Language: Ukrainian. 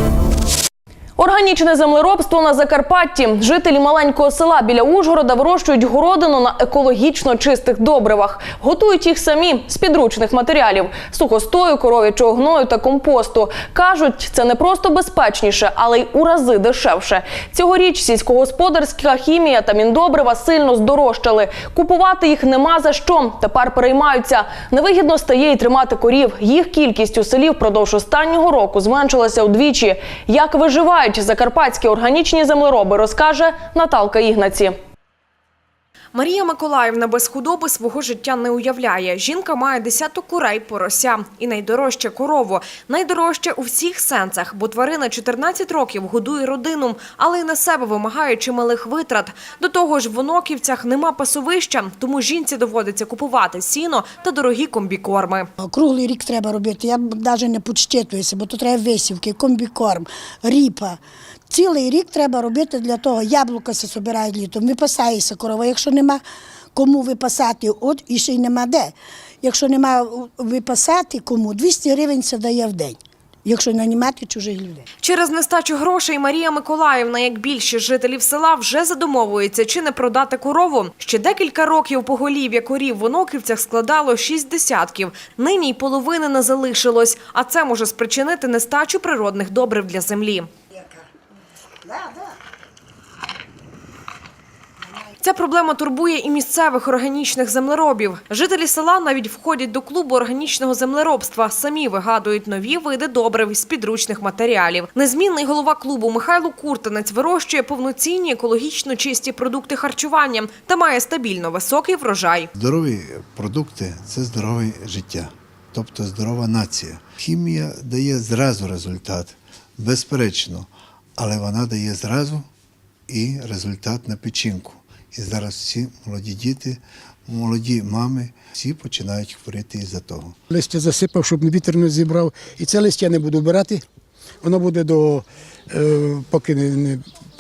Органічне землеробство на Закарпатті. Жителі маленького села біля Ужгорода вирощують городину на екологічно чистих добривах. Готують їх самі з підручних матеріалів сухостою, коров'ячого гною та компосту. Кажуть, це не просто безпечніше, але й у рази дешевше. Цьогоріч сільськогосподарська хімія та міндобрива сильно здорожчали. Купувати їх нема за що. Тепер переймаються. Невигідно стає і тримати корів. Їх кількість у селі впродовж останнього року зменшилася удвічі. Як виживають закарпатські органічні землероби, розкаже Наталка Ігнаці. Марія Миколаївна без худоби свого життя не уявляє. Жінка має десяток курей, порося і найдорожче корову. Найдорожче у всіх сенсах, бо тварина 14 років годує родину, але й на себе вимагає чималих витрат. До того ж, в Оноківцях нема пасовища, тому жінці доводиться купувати сіно та дорогі комбікорми. Круглий рік треба робити. Я навіть не підщитуюся, бо тут треба висівки, комбікорм, ріпа. Цілий рік треба робити для того. Яблука се збирають літом, випасається корова. Якщо нема кому випасати, от і ще й нема де. Якщо нема випасати кому, 200 гривень це дає в день, якщо нанімати чужих людей. Через нестачу грошей Марія Миколаївна, як більшість жителів села, вже задумовується, чи не продати корову. Ще декілька років поголів'я корів в Оноківцях складало шість десятків. Нині й половини не залишилось, а це може спричинити нестачу природних добрив для землі. Ця проблема турбує і місцевих органічних землеробів. Жителі села навіть входять до клубу органічного землеробства. Самі вигадують нові види добрив з підручних матеріалів. Незмінний голова клубу Михайло Куртинець вирощує повноцінні екологічно чисті продукти харчування та має стабільно високий врожай. Здорові продукти це здорове життя, тобто здорова нація. Хімія дає зразу результат, безперечно, але вона дає зразу і результат на печінку. І зараз всі молоді діти, молоді мами, всі починають хворіти із-за того. Листя засипав, щоб вітер не зібрав. І це листя не буду брати. Воно буде до е, поки не,